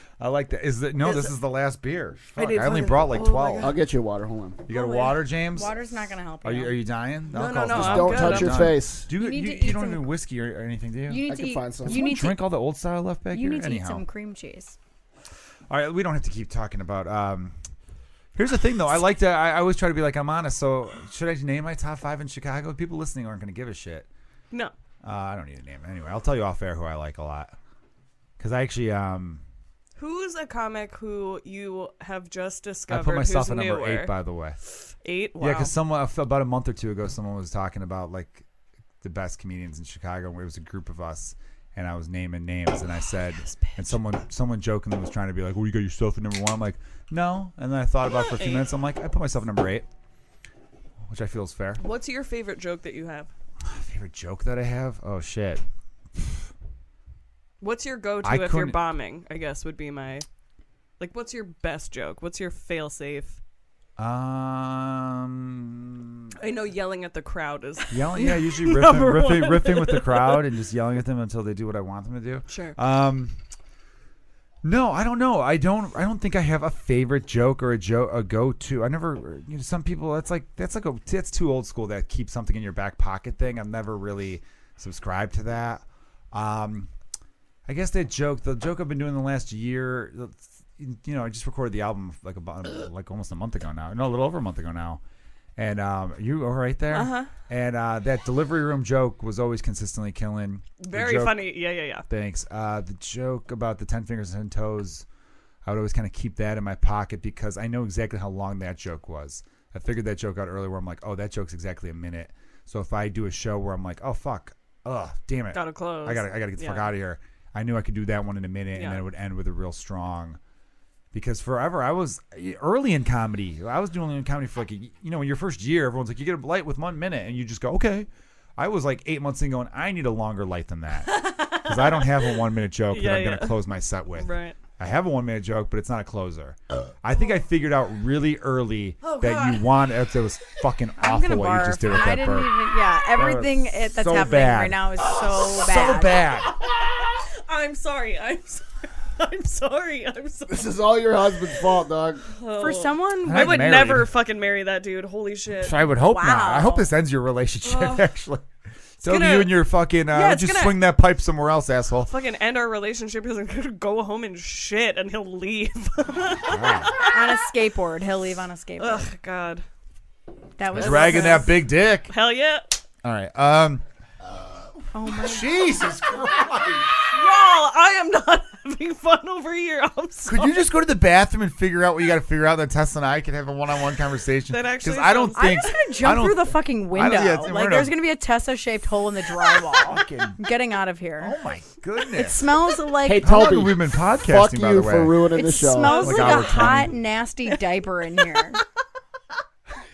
I like that. Is that no? Is this it- is the last beer. I Fuck, I, did only fucking- brought like oh my twelve. I'll get you water. Hold on. You got Oh, yeah. water, James? Water's not gonna help you. Are you are you dying? No, no, Alcohol's no, just- I'm Don't good, touch I'm your done. face. Do you, You need you, to you eat don't some- do whiskey or, or anything, do you? You need I to can eat. find some. You Someone need drink to. all the old style left back You here. need to eat Anyhow, some cream cheese. all right, we don't have to keep talking about. Um, here's the thing, though. I like to. I, I always try to be like I'm honest. So should I name my top five in Chicago? People listening aren't going to give a shit. No. Uh, I don't need to name it anyway. I'll tell you off air who I like a lot. Because I actually, um, Who's a comic who you have just I discovered? put myself who's at number newer? eight. By the way, Eight? Yeah, 'cause Wow. yeah, because someone about a month or two ago, someone was talking about like the best comedians in Chicago, and it was a group of us, and I was naming names, and I said, and someone someone jokingly was trying to be like, "Well, you got yourself at number one." I'm like, "No," and then I thought about it for a few Why? minutes. I'm like, I put myself at number eight, which I feel is fair. What's your favorite joke that you have? Favorite joke that I have? Oh shit, What's your go-to I if you're couldn't- bombing? I guess would be my. Like, what's your best joke? What's your fail-safe? um, I know yelling at the crowd is yelling. Yeah, usually riffing, Number riffing, one. riffing with the crowd and just yelling at them until they do what I want them to do. sure. Um, no, I don't know. I don't. I don't think I have a favorite joke or a joke a go to. I never. You know, some people. That's like that's like a that's too old school. That keep something in your back pocket thing. I've never really subscribed to that. Um, I guess that joke. The joke I've been doing the last year. You know, I just recorded the album like about like almost a month ago now. No, a little over a month ago now. And um, you all right there? Uh-huh. And uh, that delivery room joke was always consistently killing. The Very joke- funny. Yeah, yeah, yeah. Thanks. Uh, the joke about the 10 fingers and toes, I would always kind of keep that in my pocket because I know exactly how long that joke was. I figured that joke out earlier where I'm like, oh, that joke's exactly a minute. So if I do a show where I'm like, oh, fuck, ugh, damn it. Gotta close. I gotta, I gotta get the fuck out of here. I knew I could do that one in a minute, Yeah. and then it would end with a real strong. Because forever, I was eh, early in comedy. I was doing comedy for like, a, you know, in your first year, everyone's like, you get a light with one minute, and you just go, okay. I was like eight months in, going, I need a longer light than that because I don't have a one minute joke Yeah, that I'm going yeah. to close my set with. Right. I have a one minute joke, but it's not a closer. I think I figured out really early Oh, that you God. want. That was fucking I'm gonna awful what you barf. just did with I that didn't burp. even. Yeah, everything it, that's so happening bad. right now is so so bad. bad. I'm sorry. I'm. Sorry. I'm sorry. I'm sorry. This is all your husband's fault, dog. For someone, Huh? I with- would married. never fucking marry that dude. Holy shit. I would hope not. I Wow. hope this ends your relationship. actually, so gonna- you and your fucking uh, Yeah, it's just gonna- swing that pipe somewhere else, asshole. Fucking end our relationship because I'm gonna go home and shit, and he'll leave. on a skateboard, he'll leave on a skateboard. Ugh, God. That was Dragging that big dick. Hell yeah. All right. Um. Oh my Jesus Christ! Y'all, I am not having fun over here. I'm sorry. Could you just go to the bathroom and figure out what you got to figure out? Then Tess and I can have a one-on-one conversation. That actually I don't sounds- I'm think just gonna I jump don't- through the fucking I window. don't- yeah, it's- we're like gonna- there's gonna be a Tessa-shaped hole in the drywall. Fucking, I'm getting out of here. oh my goodness! smells like Hey, How long have Toby, we been podcasting? fuck by the you way, for ruining it the show. smells Like like, hour a 20. hot, nasty diaper in here.